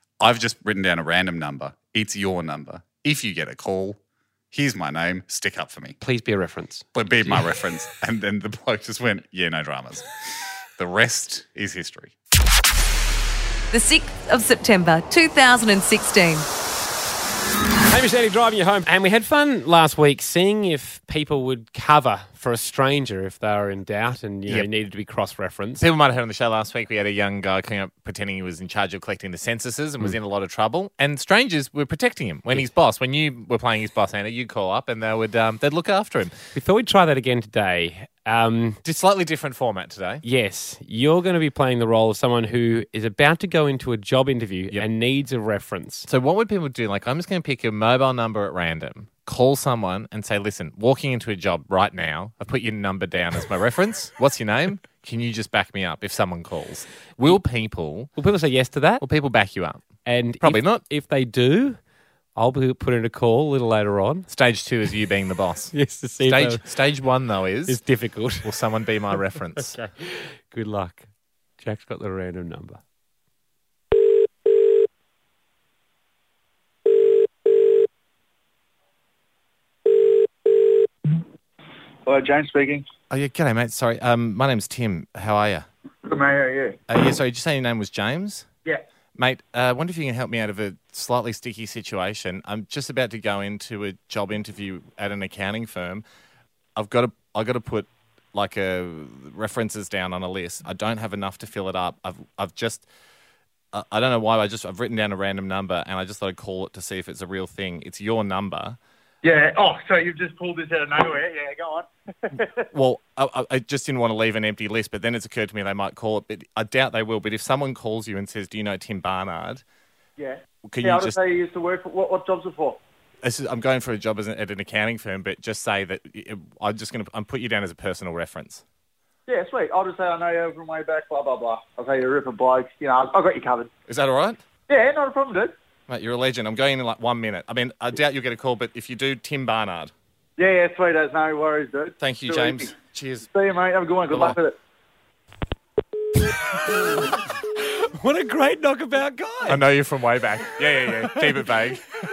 I've just written down a random number. It's your number. If you get a call, here's my name. Stick up for me. Please be a reference. but be my reference. And then the bloke just went, yeah, no dramas. The rest is history. The 6th of September 2016. Hamish Andy driving you home. And we had fun last week seeing if people would cover for a stranger if they were in doubt and you know, Yep. needed to be cross referenced. People might have heard on the show last week we had a young guy coming up pretending he was in charge of collecting the censuses and Hmm. was in a lot of trouble. And strangers were protecting him when his boss, when you were playing his boss, Anna, you'd call up and they would um, they'd look after him. We thought we'd try that again today. Um, It's a slightly different format today. yes, you're going to be playing the role of someone who is about to go into a job interview and needs a reference. So what would people do? Like I'm just going to pick a mobile number at random, call someone and say, "Listen, walking into a job right now. I've put your number down as my reference. What's your name? Can you just back me up if someone calls?" Will people Will people say yes to that? will people back you up? And Probably if- not. If they do, I'll be put in a call a little later on. Stage 2 is you being the boss. Yes, to see if Stage they- stage 1 though is it's difficult. Will someone be my reference? Good luck. Jack's got the random number. Hello, uh, James speaking. Oh yeah, g'day mate. Sorry, um, my name's Tim. How are you? Good man, how are you? Uh, yeah, sorry. Did you say your name was James? Yeah. Mate, I uh, wonder if you can help me out of a slightly sticky situation. I'm just about to go into a job interview at an accounting firm. I've got to, I've got to put like a references down on a list. I don't have enough to fill it up. I've, I've just, I, I don't know why. I just, I've written down a random number and I just thought I'd call it to see if it's a real thing. It's your number. Yeah. Oh, so you've just pulled this out of nowhere. Yeah, go on. Well, I, I- I just didn't want to leave an empty list, but then it's occurred to me they might call it, but I doubt they will. But if someone calls you and says, "Do you know Tim Barnard?" Yeah. Can yeah, you I just just? say you used to work for what, what jobs it for? This is, I'm going for a job as an, at an accounting firm, but just say that it, I'm just going to. I'm put you down as a personal reference. Yeah, sweet. I'll just say I know you over and way back, blah, blah, blah. I'll say you're a ripper bloke. You know, I've got you covered. Is that all right? Yeah, not a problem, dude. Mate, you're a legend. I'm going in like one minute. I mean, I doubt you'll get a call, but if you do, Tim Barnard. Yeah, yeah, sweet as. No worries, dude. Thank you, Too James. easy. Cheers. See you, mate. Have a good one. Good luck Bye-bye. with it. What a great knockabout guy. I know you from way back. Yeah, yeah, yeah. Keep it vague.